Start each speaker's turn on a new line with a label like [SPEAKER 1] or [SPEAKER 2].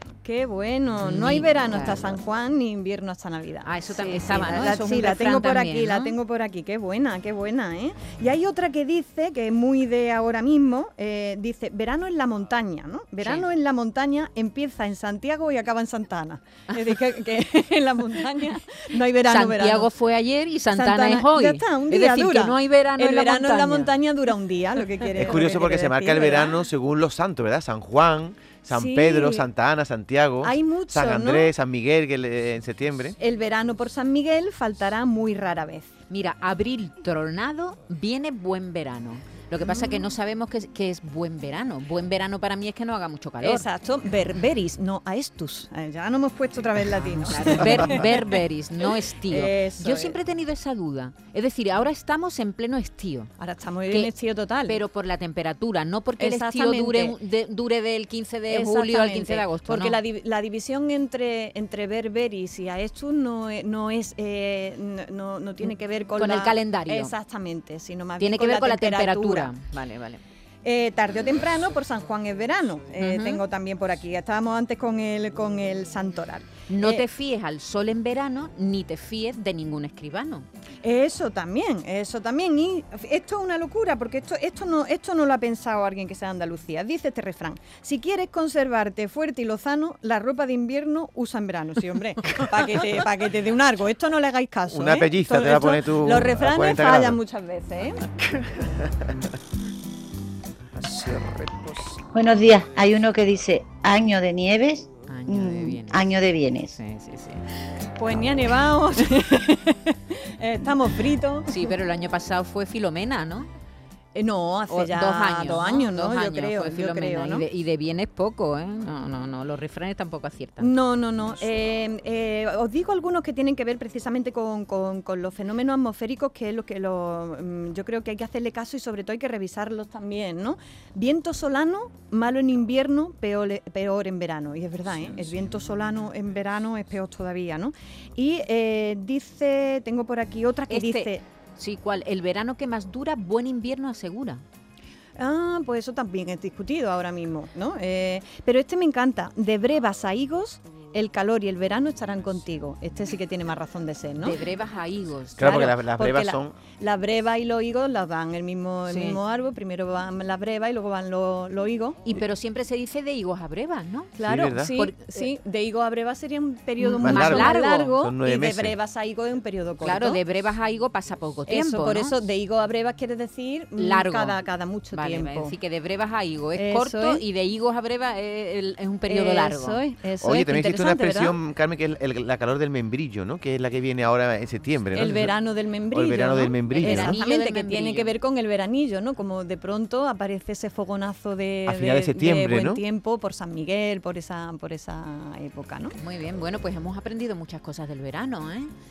[SPEAKER 1] Qué bueno. No
[SPEAKER 2] Ni
[SPEAKER 1] hay verano hasta
[SPEAKER 2] verano.
[SPEAKER 1] San Juan ni invierno hasta Navidad.
[SPEAKER 2] Mm, Ah, eso también estaba, ¿no?
[SPEAKER 1] La,
[SPEAKER 2] Eso es
[SPEAKER 1] sí,
[SPEAKER 2] un
[SPEAKER 1] la
[SPEAKER 2] refrán
[SPEAKER 1] tengo por
[SPEAKER 2] también,
[SPEAKER 1] aquí, la
[SPEAKER 2] ¿no?
[SPEAKER 1] tengo por aquí. Qué buena, qué buena, ¿eh? Y hay otra que dice, que es muy de ahora mismo, eh, dice, verano en la montaña, ¿no? Verano en la montaña empieza en Santiago y acaba en Santana. Es decir, que, que en la montaña no hay verano,
[SPEAKER 2] Santiago
[SPEAKER 1] verano.
[SPEAKER 2] fue ayer y Santana,
[SPEAKER 1] Santana-
[SPEAKER 2] es hoy.
[SPEAKER 1] Ya está, un
[SPEAKER 2] es
[SPEAKER 1] día
[SPEAKER 2] decir,
[SPEAKER 1] dura.
[SPEAKER 2] que no hay verano
[SPEAKER 1] el
[SPEAKER 2] en
[SPEAKER 1] verano
[SPEAKER 2] la montaña.
[SPEAKER 1] en la montaña dura un día, lo que quiere
[SPEAKER 3] Es
[SPEAKER 1] lo
[SPEAKER 3] curioso
[SPEAKER 1] que
[SPEAKER 3] porque
[SPEAKER 1] quiere
[SPEAKER 3] se marca
[SPEAKER 1] decir,
[SPEAKER 3] el
[SPEAKER 1] ¿verdad?
[SPEAKER 3] verano según los santos, ¿verdad? San Juan, San
[SPEAKER 1] Sí.
[SPEAKER 3] Pedro, Santa Ana, Santiago,
[SPEAKER 1] Hay muchos,
[SPEAKER 3] San
[SPEAKER 1] ¿no?
[SPEAKER 3] Andrés, San Miguel, que le- en septiembre.
[SPEAKER 1] El verano por San Miguel faltará muy rara vez.
[SPEAKER 2] Mira, abril tronado, viene buen verano. Lo que pasa es que no sabemos qué es, qué es buen verano. Buen verano para mí es que no haga mucho calor.
[SPEAKER 1] Exacto, berberis, no aestus. Eh, Ya no hemos puesto otra vez latino.
[SPEAKER 2] Claro, ber- berberis, no estío.
[SPEAKER 1] Eso
[SPEAKER 2] Yo
[SPEAKER 1] es.
[SPEAKER 2] siempre he tenido esa duda. Es decir, ahora estamos en pleno estío.
[SPEAKER 1] Ahora estamos en
[SPEAKER 2] Que-
[SPEAKER 1] estío total.
[SPEAKER 2] Pero por la temperatura, no porque el estío
[SPEAKER 1] Exactamente.
[SPEAKER 2] dure, un- de- dure del 15 de julio al 15 de
[SPEAKER 1] Exactamente,
[SPEAKER 2] agosto.
[SPEAKER 1] Porque
[SPEAKER 2] no.
[SPEAKER 1] la, div- la división entre, entre berberis y aestus no es, no, es eh, no- no, no tiene que ver con,
[SPEAKER 2] Con el
[SPEAKER 1] la-
[SPEAKER 2] calendario.
[SPEAKER 1] Exactamente, sino más
[SPEAKER 2] Tiene
[SPEAKER 1] bien
[SPEAKER 2] que ver con la temperatura. Vale, vale.
[SPEAKER 1] Eh, tarde o temprano, por San Juan es verano. Eh,
[SPEAKER 2] Ujú.
[SPEAKER 1] Tengo también por aquí. Estábamos antes con el, con el santoral.
[SPEAKER 2] No
[SPEAKER 1] Eh,
[SPEAKER 2] te fíes al sol en verano ni te fíes de ningún escribano.
[SPEAKER 1] Eso también, eso también. Y esto es una locura, porque esto, esto, no, esto no lo ha pensado alguien que sea de Andalucía. Dice este refrán, si quieres conservarte fuerte y lozano, la ropa de invierno usa en verano. Sí, hombre, para que, te- pa' que te dé un arco. Esto no le hagáis caso.
[SPEAKER 3] Una
[SPEAKER 1] ¿eh?
[SPEAKER 3] pelliza
[SPEAKER 1] Esto-
[SPEAKER 3] te va a
[SPEAKER 1] esto-
[SPEAKER 3] poner tú a
[SPEAKER 1] Los refranes
[SPEAKER 3] 40
[SPEAKER 1] fallan
[SPEAKER 3] grados.
[SPEAKER 1] muchas veces. ¿eh?
[SPEAKER 4] Buenos días. Hay uno que dice año de nieves,
[SPEAKER 2] Año de
[SPEAKER 4] mm,
[SPEAKER 2] bienes.
[SPEAKER 4] año de bienes.
[SPEAKER 2] Sí, sí, sí.
[SPEAKER 1] Pues ni ha nevado, estamos fritos.
[SPEAKER 2] Sí, pero el año pasado fue Filomena, ¿no?
[SPEAKER 1] Eh, no, hace
[SPEAKER 2] O
[SPEAKER 1] ya
[SPEAKER 2] dos años.
[SPEAKER 1] dos años, ¿no?
[SPEAKER 2] Dos
[SPEAKER 1] yo
[SPEAKER 2] años
[SPEAKER 1] creo,
[SPEAKER 2] fue
[SPEAKER 1] yo
[SPEAKER 2] Filomena,
[SPEAKER 1] creo, ¿no?
[SPEAKER 2] Y, de, y de bienes poco, ¿eh? No, no, no. Los refranes tampoco aciertan.
[SPEAKER 1] No, no, no. Eh, eh, os digo algunos que tienen que ver precisamente con, con- con los fenómenos atmosféricos, que es lo que lo, mm, yo creo que hay que hacerle caso y sobre todo hay que revisarlos también, ¿no? Viento solano, malo en invierno, peor, eh, peor en verano. Y es verdad, ¿eh? El viento solano en verano es peor todavía, ¿no? Y eh, dice, tengo por aquí otra que
[SPEAKER 2] Este.
[SPEAKER 1] dice...
[SPEAKER 2] Sí, ¿cuál? El verano que más dura, buen invierno asegura.
[SPEAKER 1] Ah, pues eso también es discutido ahora mismo, ¿no? Eh, pero este me encanta. De brevas a higos, el calor y el verano estarán contigo. Este sí que tiene más razón de ser, ¿no?
[SPEAKER 2] De brevas a higos.
[SPEAKER 3] Claro, porque las, las
[SPEAKER 1] porque
[SPEAKER 3] brevas
[SPEAKER 1] la-
[SPEAKER 3] son...
[SPEAKER 1] Las brevas y los higos las dan el mismo, el
[SPEAKER 2] Sí.
[SPEAKER 1] mismo árbol. Primero van las brevas y luego van los, los higos.
[SPEAKER 2] Y pero siempre se dice de higos a brevas, ¿no?
[SPEAKER 1] Claro,
[SPEAKER 3] ¿verdad?
[SPEAKER 1] sí,
[SPEAKER 2] Por-
[SPEAKER 1] sí, De higos a brevas sería un periodo
[SPEAKER 2] Más
[SPEAKER 1] mucho más
[SPEAKER 2] largo.
[SPEAKER 1] largo,
[SPEAKER 3] Son nueve
[SPEAKER 1] y de
[SPEAKER 3] meses.
[SPEAKER 1] brevas a higos es un periodo corto.
[SPEAKER 2] Claro, de brevas a higos pasa poco tiempo.
[SPEAKER 1] eso, por
[SPEAKER 2] ¿no?
[SPEAKER 1] eso de higos a brevas quiere decir mm,
[SPEAKER 2] Largo.
[SPEAKER 1] cada, cada mucho
[SPEAKER 2] vale,
[SPEAKER 1] tiempo.
[SPEAKER 2] Así que de brevas a higos es
[SPEAKER 1] Eso
[SPEAKER 2] corto
[SPEAKER 1] es.
[SPEAKER 2] y de higos a brevas es, el- es un periodo largo.
[SPEAKER 1] Eso es, eso
[SPEAKER 3] Oye,
[SPEAKER 1] es,
[SPEAKER 3] también
[SPEAKER 1] qué
[SPEAKER 3] existe una
[SPEAKER 1] interesante, ¿verdad?
[SPEAKER 3] expresión, Carmen, que es el- el- la calor del membrillo, ¿no? Que es la que viene ahora en septiembre, ¿no?
[SPEAKER 1] El verano del membrillo.
[SPEAKER 3] verano
[SPEAKER 1] ¿no?
[SPEAKER 3] del membrillo, ¿no?
[SPEAKER 2] Veranillo
[SPEAKER 1] Exactamente,
[SPEAKER 2] del
[SPEAKER 1] que tiene
[SPEAKER 2] membrillo.
[SPEAKER 1] que ver con el veranillo, ¿no? Como de pronto aparece ese fogonazo de,
[SPEAKER 3] A final de septiembre,
[SPEAKER 1] buen
[SPEAKER 3] ¿no?
[SPEAKER 1] tiempo por San Miguel, por esa, por esa época, ¿no?
[SPEAKER 2] Muy bien, bueno, pues hemos aprendido muchas cosas del verano, ¿eh?